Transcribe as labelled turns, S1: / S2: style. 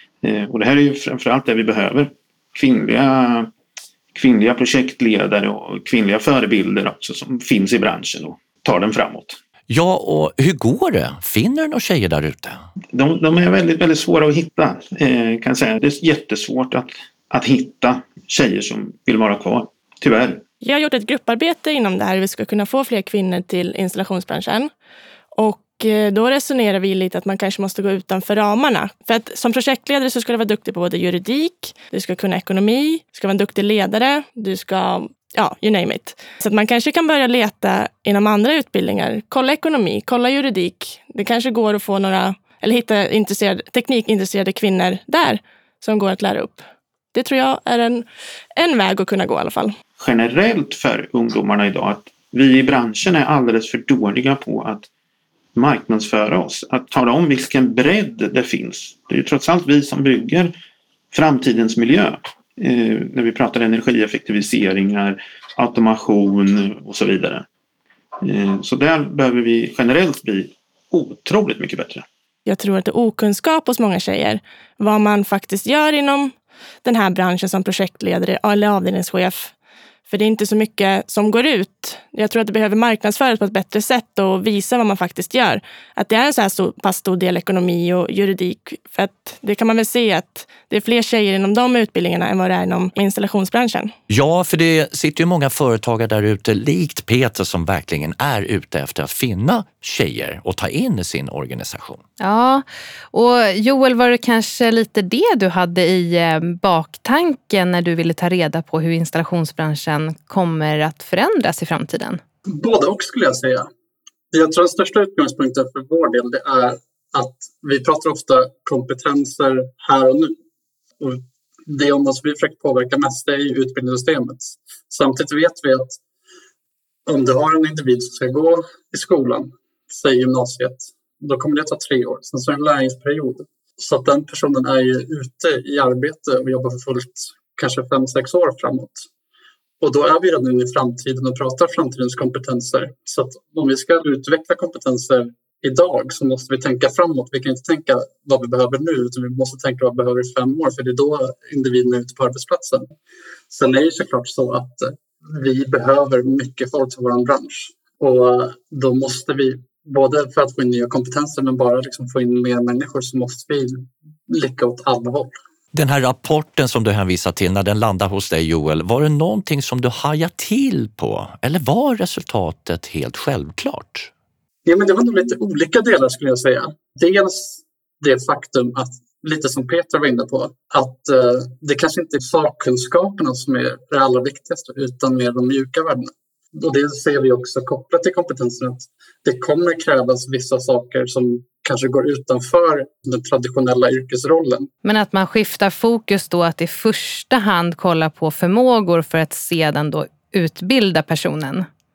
S1: Eh, och det här är ju framförallt det vi behöver. Kvinnliga, kvinnliga projektledare och kvinnliga förebilder också som finns i branschen och tar den framåt.
S2: Ja, och hur går det? Finner du några tjejer där ute?
S1: De, de, är väldigt, väldigt svåra att hitta. Eh, kan säga. Det är jättesvårt att, att hitta tjejer som vill vara kvar, tyvärr.
S3: Jag har gjort ett grupparbete inom det här hur vi ska kunna få fler kvinnor till installationsbranschen. Och eh, då resonerar vi lite att man kanske måste gå utanför ramarna. För att som projektledare så ska du vara duktig på både juridik, du ska kunna ekonomi, du ska vara en duktig ledare, du ska ja, you name it. Så att man kanske kan börja leta inom andra utbildningar. Kolla ekonomi, kolla juridik. Det kanske går att få några, eller hitta intresserade, teknikintresserade kvinnor där som går att lära upp. Det tror jag är en, en väg att kunna gå i alla fall.
S1: Generellt för ungdomarna idag att vi i branschen är alldeles för dåliga på att marknadsföra oss. Att tala om vilken bredd det finns. Det är ju trots allt vi som bygger framtidens miljö. Eh, när vi pratar energieffektiviseringar, automation och så vidare. Eh, så där behöver vi generellt bli otroligt mycket bättre.
S3: Jag tror att det är okunskap hos många tjejer vad man faktiskt gör inom den här branschen som projektledare eller avdelningschef. För det är inte så mycket som går ut. Jag tror att det behöver marknadsföras på ett bättre sätt och visa vad man faktiskt gör. Att det är en så här stor, pass stor del ekonomi och juridik. För att det kan man väl se att det är fler tjejer inom de utbildningarna än vad det är inom installationsbranschen.
S2: Ja, för det sitter ju många företagare där ute, likt Peter, som verkligen är ute efter att finna tjejer och ta in i sin organisation.
S4: Ja, och Joel, var det kanske lite det du hade i eh, baktanken när du ville ta reda på hur installationsbranschen kommer att förändras i framtiden?
S5: Både och skulle jag säga. Jag tror den största utgångspunkten för vår del det är att vi pratar ofta kompetenser här och nu. Och det som vi försöker påverka mest är ju utbildningssystemet. Samtidigt vet vi att om du har en individ som ska gå i skolan, säg gymnasiet, då kommer det ta tre år. Sen så är det en lärlingsperiod. Så att den personen är ju ute i arbete och jobbar för fullt kanske fem, sex år framåt. Och då är vi redan i framtiden och pratar framtidens kompetenser. Så att om vi ska utveckla kompetenser idag så måste vi tänka framåt. Vi kan inte tänka vad vi behöver nu utan vi måste tänka vad vi behöver i fem år för det är då individen är ute på arbetsplatsen. Sen är det såklart så att vi behöver mycket folk till vår bransch och då måste vi både för att få in nya kompetenser men bara liksom få in mer människor så måste vi blicka åt alla håll.
S2: Den här rapporten som du hänvisar till, när den landar hos dig Joel, var det någonting som du hajade till på? Eller var resultatet helt självklart?
S5: Ja, men det var nog lite olika delar skulle jag säga. Dels det faktum att, lite som Peter var inne på, att eh, det kanske inte är sakkunskaperna som är det allra viktigaste utan mer de mjuka värdena. Och det ser vi också kopplat till kompetensen att det kommer krävas vissa saker som kanske går utanför den traditionella yrkesrollen.
S4: Men att man skiftar fokus då att i första hand kolla på förmågor för att sedan då utbilda personen?